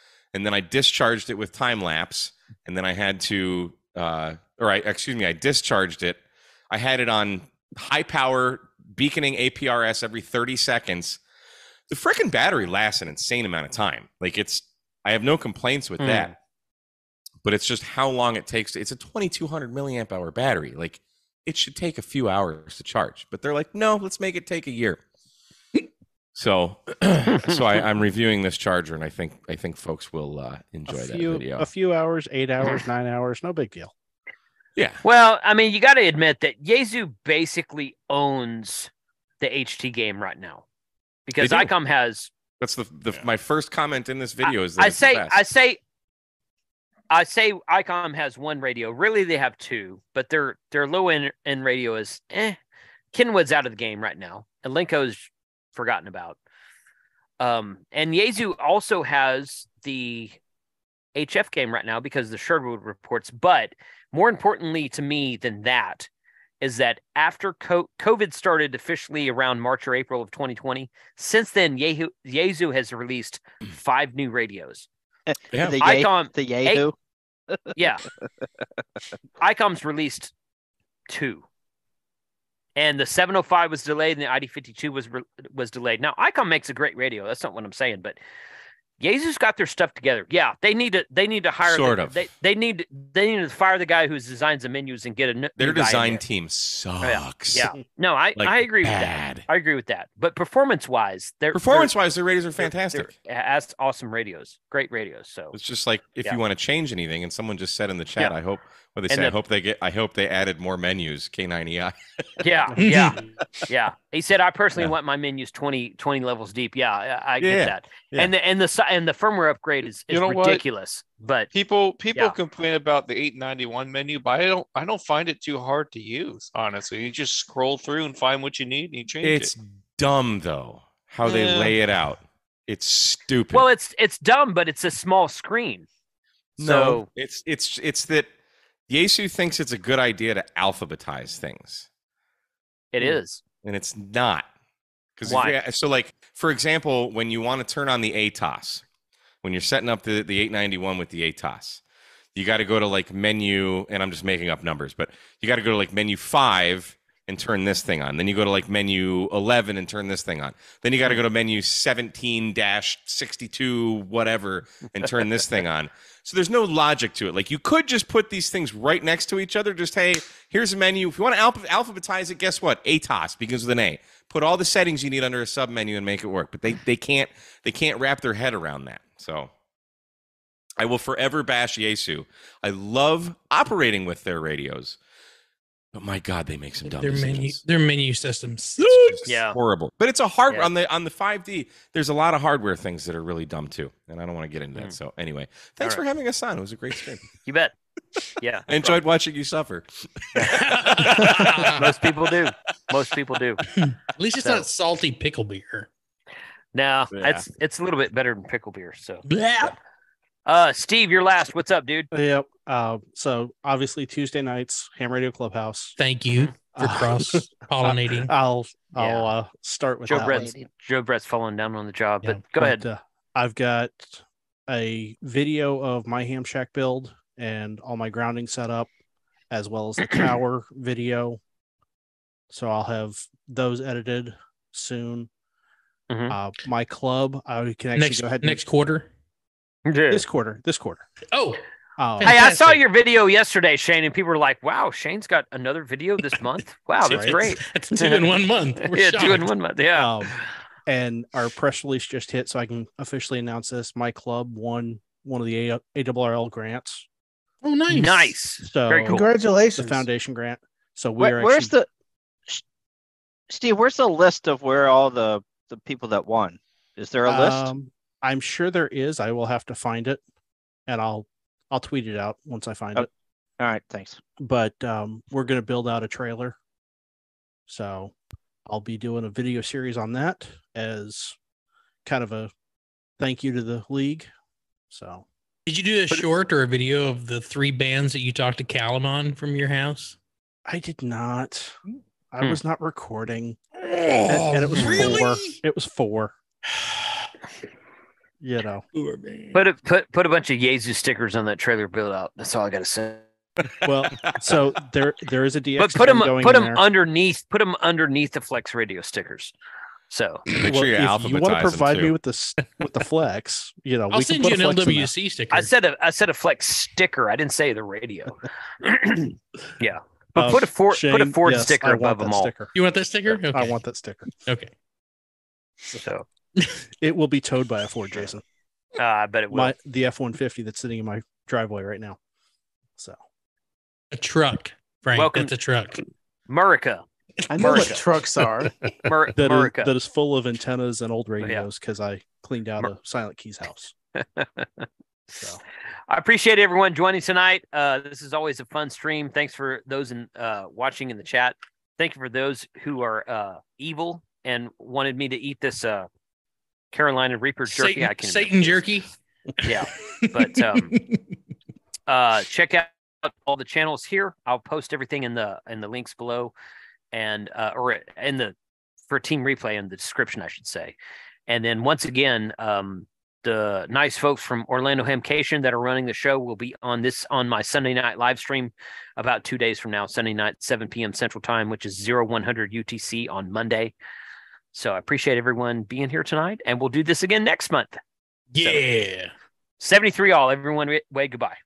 and then I discharged it with time lapse, and then I had to uh, or I excuse me, I discharged it. I had it on high power beaconing APRS every 30 seconds. The freaking battery lasts an insane amount of time. Like it's I have no complaints with Hmm. that. But it's just how long it takes to it's a 2200 milliamp hour battery. Like it should take a few hours to charge. But they're like, "No, let's make it take a year." So, so I, I'm reviewing this charger, and I think I think folks will uh, enjoy that few, video. a few hours, eight hours, nine hours, no big deal. Yeah. Well, I mean, you got to admit that Yezu basically owns the HT game right now because They do. Icom has. That's the, the my first comment in this video is that I it's the say, best. I say, I say, Icom has one radio. Really, they have two, but their their low end end radio is eh. Kenwood's out of the game right now, and Linko's forgotten about. Um, and Yezu also has the HF game right now because of the Sherwood reports. But more importantly to me than that is that after co- COVID started officially around March or April of 2020, since then, Yehu- Yezu has released five new radios. Yeah. The Ye- Icon, the eight- Yehu. yeah. ICOM's released two. And the 705 was delayed and the ID52 was re- was delayed. Now, ICOM makes a great radio. That's not what I'm saying, but Yezu's got their stuff together. Yeah, they need to they need to hire Sort the- of. They, they need they need to fire the guy who designs the menus and get a n- new Their guy in design there. Oh, team sucks. Yeah. yeah. No, I Like, I agree bad. with that. I agree with that. But performance wise, their Performance wise, their radios are fantastic. That's awesome radios. Great radios. So It's just like if Yeah. you want to change anything, and someone just said in the chat, Yeah. I hope what they And say. I the- hope they get. I hope they added more menus. E K9EI. Yeah, yeah, yeah. He said, "I personally Yeah. want my menus 20, 20 levels deep." Yeah, I, I Yeah, get that. And the and the si- and the firmware upgrade is, is You know what? ridiculous. But people people Yeah. complain about the 891 menu, but I don't I don't find it too hard to use, honestly. You just scroll through and find what you need and you change It's it. dumb though how Yeah. they lay it out. It's stupid. Well, it's it's dumb, but it's a small screen. no, So it's it's it's that Yesu thinks it's a good idea to alphabetize things. it Hmm. is. and it's not because Why? so like for example when you want to turn on the atos when you're setting up the, the 891 with the atos you got to go to like menu and i'm just making up numbers but you got to go to like menu 5 and turn this thing on then you go to like menu 11 and turn this thing on then you got to go to menu 17 dash 62 whatever and turn this thing on so there's no logic to it like you could just put these things right next to each other just hey here's a menu if you want to alpha- alphabetize it guess what atos begins with an a put all the settings you need under a submenu and make it work but they they can't they can't wrap their head around that so I will forever bash Yesu. I love operating with their radios, but my God, they make some dumb Their menu, decisions. their menu system sucks. It's horrible. But it's a hard on the on the 5D. There's a lot of hardware things that are really dumb too, and I don't want to get into that. So anyway, thanks for having us on. It was a great stream. Mm. You bet. Yeah. I enjoyed watching you suffer. Most people do. Most people do. At least it's So- not salty pickle beer. No, Yeah. it's it's a little bit better than pickle beer. So Blah. Uh, Steve, you're last. What's up, dude? Yep. Uh, so obviously Tuesday nights, Ham Radio Clubhouse. Thank you for Uh, cross pollinating. I'll I'll Yeah. uh, start with Joe that Brett's one. Joe Brett's falling down on the job, Yeah, but go ahead. uh, I've got a video of my ham shack build and all my grounding setup, as well as the tower video. So I'll have those edited soon. Mm-hmm. Uh, my club, I can actually Next go ahead and- next quarter. This quarter, this quarter. Oh, Um, Hey, I saw your video yesterday, Shane, and people were like, "Wow, Shane's got another video this month. Wow, that's Right. great. That's two in one month. We're yeah, two in shocked. one month. Yeah, Um, and our press release just hit, so I can officially announce this. My club won one of the A- AWRL grants. Oh, nice. Nice. So Very cool. the foundation grant. So we Where, are where's actually- the Sh- Steve? Where's the list of where all the the people that won? Is there a list? Um, I'm sure there is. I will have to find it, and I'll I'll tweet it out once I find Oh, it. All right, thanks. But um, we're gonna build out a trailer, so I'll be doing a video series on that as kind of a thank you to the league. So Did you do a short or a video of the three bands that you talked to Callum on from your house? I did not. I Hmm. was not recording. Oh, and, and it was four. It was four. you know. put a put put a bunch of Yezu stickers on that trailer build out. That's all I gotta say. well, so there there is a DX. but put them going put in them there. underneath put them underneath the Flex Radio stickers. So Well, if you want to provide me with the s- with the flex, you know, I'll we send can you put an a flex in there. LWC I said a I said a Flex sticker. I didn't say the radio. yeah, but Uh, put a Ford put a Shane, Ford yes, sticker I above want that them all. sticker. You want that sticker? I want that sticker. Okay. So It will be towed by a Ford, Jason. uh, I bet it will. My the F one fifty that's sitting in my driveway right now. So a truck, Frank. Welcome- That's a truck. Murica. I know what trucks are. Mur- that, Murica. is, that is full of antennas and old radios because I cleaned out a Silent Keys house. I appreciate everyone joining tonight. Uh, this is always a fun stream. Thanks for those in uh, watching in the chat. Thank you for those who are uh, evil and wanted me to eat this uh, Carolina Reaper jerky. Satan, I can Satan jerky. yeah but um uh check out all the channels here i'll post everything in the in the links below and uh or in the for team replay in the description i should say and then once again um the nice folks from orlando hamcation that are running the show will be on this on my sunday night live stream about two days from now sunday night 7 p.m central time which is 0100 utc on monday so i appreciate everyone being here tonight and we'll do this again next month Yeah. 73 all. Everyone, wait, goodbye.